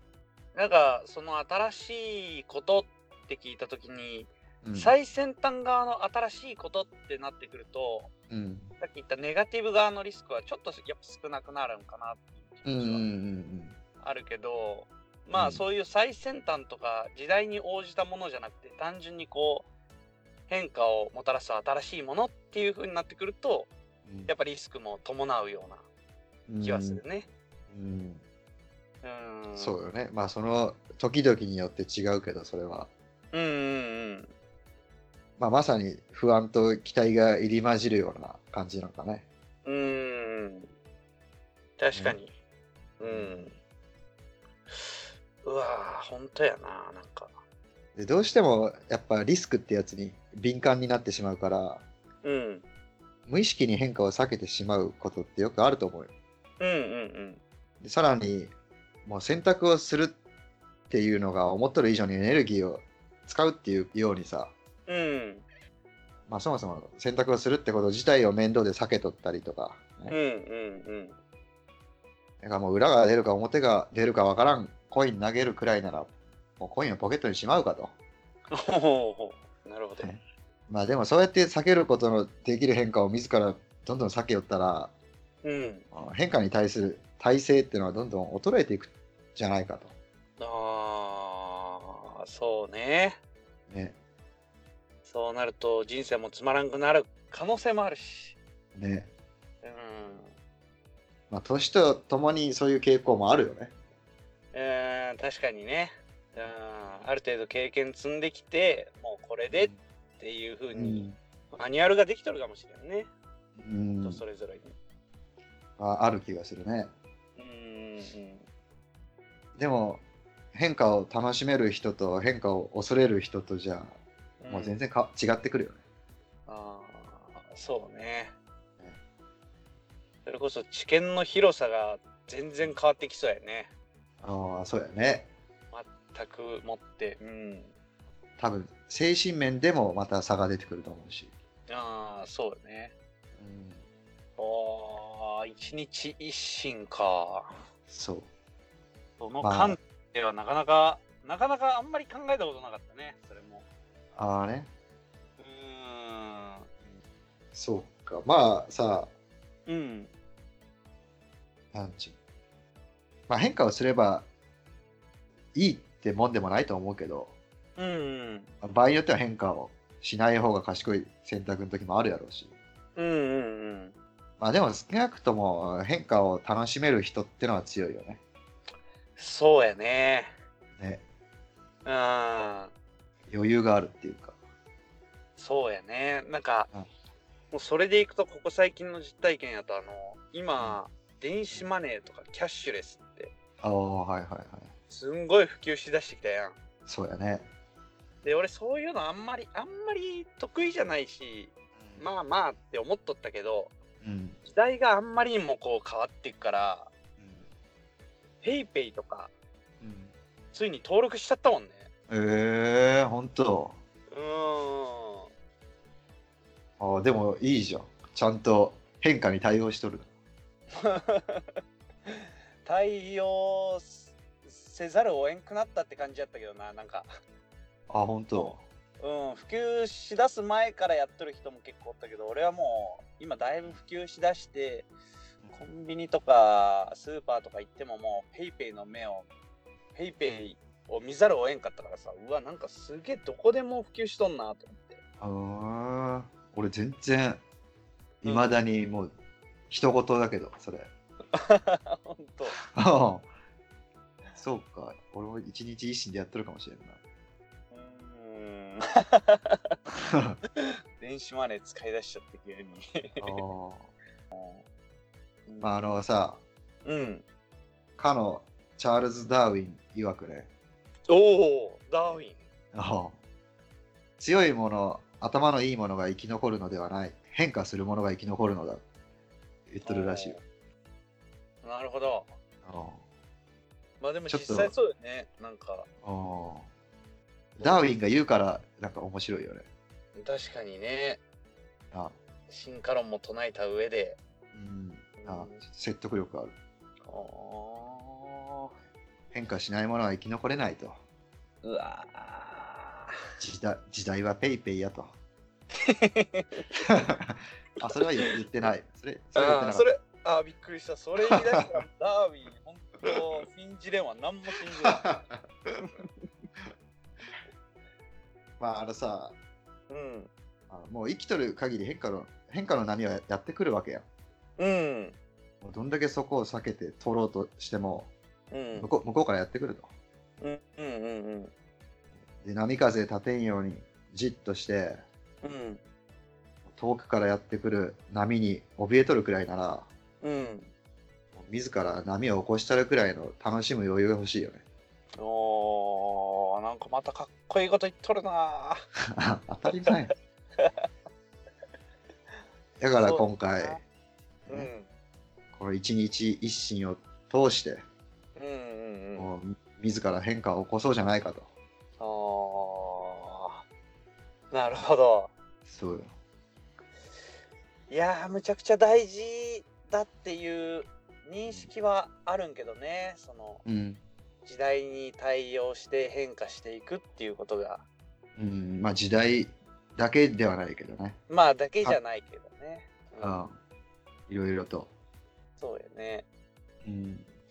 なんかその新しいことって聞いた時にうん。最先端側の新しいことってなってくるとうん。さっき言ったネガティブ側のリスクはちょっとやっぱ少なくなるんかなってうんいううんう気んはあるけど、まうあんそういう最先端とか時代に応じたものじゃなくて単純にこう変化をもたらす新しいものっていう風になってくるとうん。やっぱりリスクも伴うような気はするね。うん。うんうん。そうよね。まあその時々によって違うけど、それは。うんうんうんまあまさに不安と期待が入り混じるような感じなのかね。うーん。確かに。うん。うわぁ、ほんとやななんか。でどうしてもやっぱリスクってやつに敏感になってしまうから、うん。無意識に変化を避けてしまうことってよくあると思うよ。うんうんでさらにもう選択をするっていうのが思っとる以上にエネルギーを使うっていうようにさ、うん。うん。まあ、そもそも選択をするってこと自体を面倒で避けとったりとか、うんねうんうん。だからもう裏が出るか表が出るかわからんコイン投げるくらいならもうコインをポケットにしまうかと。ほうほうなるほど。はいまあでもそうやって避けることのできる変化を自らどんどん避けよったらうん。あの変化に対する体制っていうのはどんどん衰えていくじゃないかああ、そうね。と。ね。そうなると人生もつまらんくなる可能性もあるし。ね。うん。まあ年とともにそういう傾向もあるよね。うーん、確かにね。うん。ある程度経験積んできて、もうこれでっていう風うに、んマニュアルができとるかもしれんね、うん人それぞれに。あある気がするね。うーんでも変化を楽しめる人と変化を恐れる人とじゃうんもう全然か、違ってくるよね。あーそうねね。それこそ知見の広さが全然変わってきそうやね。ああそうやね。全く持って。うん。多分精神面でもまた差が出てくると思うし。ああ、そうね。うんああ、一日一心か。そう。そのまあ観点ではなかなか、なかなかあんまり考えたことなかったね、それも。ああね。うーん。そうか。まあさ、うん。なんちゅう。まあ変化をすればいいってもんでもないと思うけど、うん。場合によっては変化をしない方が賢い選択の時もあるやろうし。うんうんうん。まあでも少なくとも変化を楽しめる人ってのは強いよね。そうやね。ねうん。余裕があるっていうか。そうやね。なんかうん、もうそれでいくと、ここ最近の実体験やと、あの、今、電子マネーとかキャッシュレスって、ああ、はいはいはい。すんごい普及しだしてきたやん。そうやね。で、俺そういうのあんまり、あんまり得意じゃないし、まあまあって思っとったけど、うん。時代があんまりにもこう変わっていくから、ペイペイとか、うん。ついに登録しちゃったもんね。ええー、ほんと。うーん。ああ、でもいいじゃん。ちゃんと変化に対応しとる。対応せざるを得んくなったって感じやったけどな、なんか。ああ、ほんと。うん、普及しだす前からやっとる人も結構おったけど俺はもう今だいぶ普及しだしてコンビニとかスーパーとか行ってももうペイペイの目をペイペイを見ざるを得んかったからさうわなんかすげえどこでも普及しとんなと思 ってああ、俺全然、いまだにもう、一言だけど、それ。 本当そうか。俺も一日一心でやっとるかもしれんな。うーん 電子マネー使い出しちゃって急に あー まあ、あのさ、うんかのチャールズ・ダーウィン曰くね、 おおダーウィンあー強いもの、頭のいいものが生き残るのではない、変化するものが生き残るのだ。言っとるらしいよ。なるほどあーまあでもちょ実っと際そうよねなんかあーダーウィンが言うから、なんか面白いよね。確かにねあ進化論も唱えた上でうん、あ説得力ある。おー変化しないものは生き残れないと。うわ時代時代はペイペ イやと。あ、それは言言ってない。それ、それは言ってあなかそっれあーびっくりしたそれ言い出したらダーウィン本当信じれんわ何も信じれんた。 まあ、あのさ、うんあもう生きとる限り変化の変化の波はやってくるわけやん。うんもうどんだけそこを避けて取ろうとしても、うん向こう向こうからやってくると。うんうんうんで、波風立てんようにじっとして、うん遠くからやってくる波に怯えとるくらいなら、うん自ら波を起こしたるくらいの楽しむ余裕が欲しい よね。おーなんかまたかっこいいこと言っとるな当たり前。だから今回、そううんねこの一日一心を通して、うんうんうんもう自ら変化を起こそうじゃないかと。あーなるほどそうよ。いやーむちゃくちゃ大事だっていう認識はあるんけどねそのうん。時代に対応して変化していくっていうことがうん、まあ時代だけではないけどね。まあだけじゃないけどね、ううんん。いろいろと。そうよねうん。